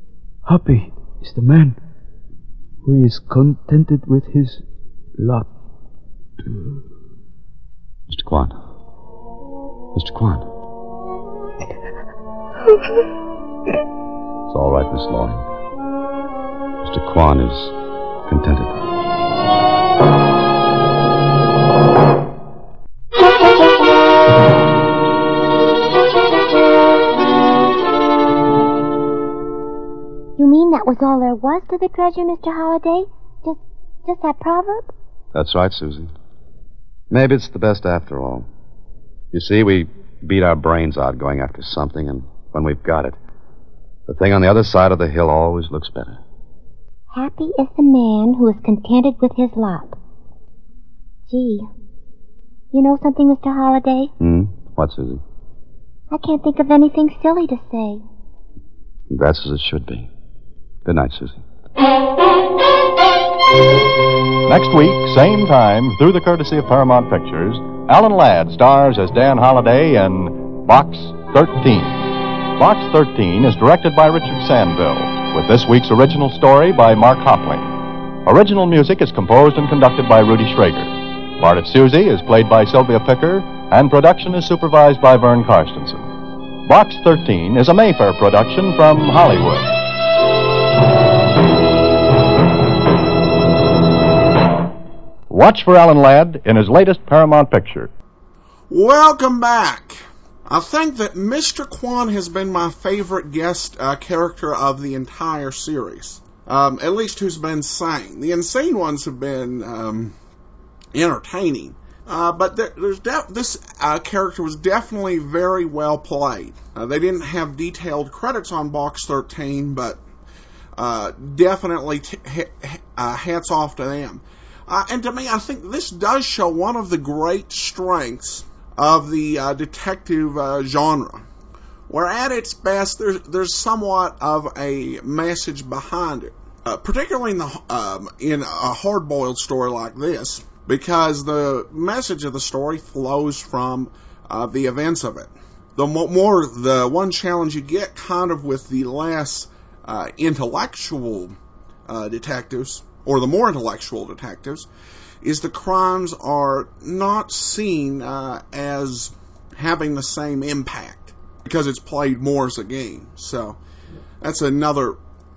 happy is the man who is contented with his lot. Mr. Quan. Mr. Quan. It's all right, Miss Loring. Mr. Quan is contented. You mean that was all there was to the treasure, Mr. Holliday? Just, just that proverb? That's right, Susie. Maybe it's the best after all. You see, we beat our brains out going after something, and when we've got it, the thing on the other side of the hill always looks better. Happy is the man who is contented with his lot. Gee. You know something, Mr. Holliday? Hmm? What, Susie? I can't think of anything silly to say. That's as it should be. Good night, Susie. Next week, same time, through the courtesy of Paramount Pictures, Alan Ladd stars as Dan Holliday in Box 13. Box 13 is directed by Richard Sandville, with this week's original story by Mark Hopling. Original music is composed and conducted by Rudy Schrager. Bartlett Susie is played by Sylvia Picker, and production is supervised by Vern Karstensen. Box 13 is a Mayfair production from Hollywood. Watch for Alan Ladd in his latest Paramount picture. Welcome back. I think that Mr. Kwan has been my favorite guest uh, character of the entire series, um, at least who's been sane. The insane ones have been um, entertaining, uh, but there, there's de- this uh, character was definitely very well played. Uh, they didn't have detailed credits on Box 13, but uh, definitely t- ha- uh, hats off to them. Uh, and to me, I think this does show one of the great strengths of the uh, detective uh, genre, where at its best, there's, there's somewhat of a message behind it, uh, particularly in, the, um, in a hard boiled story like this, because the message of the story flows from uh, the events of it. The mo- more the one challenge you get, kind of with the less uh, intellectual uh, detectives, or the more intellectual detectives, is the crimes are not seen uh, as having the same impact because it's played more as a game. So that's another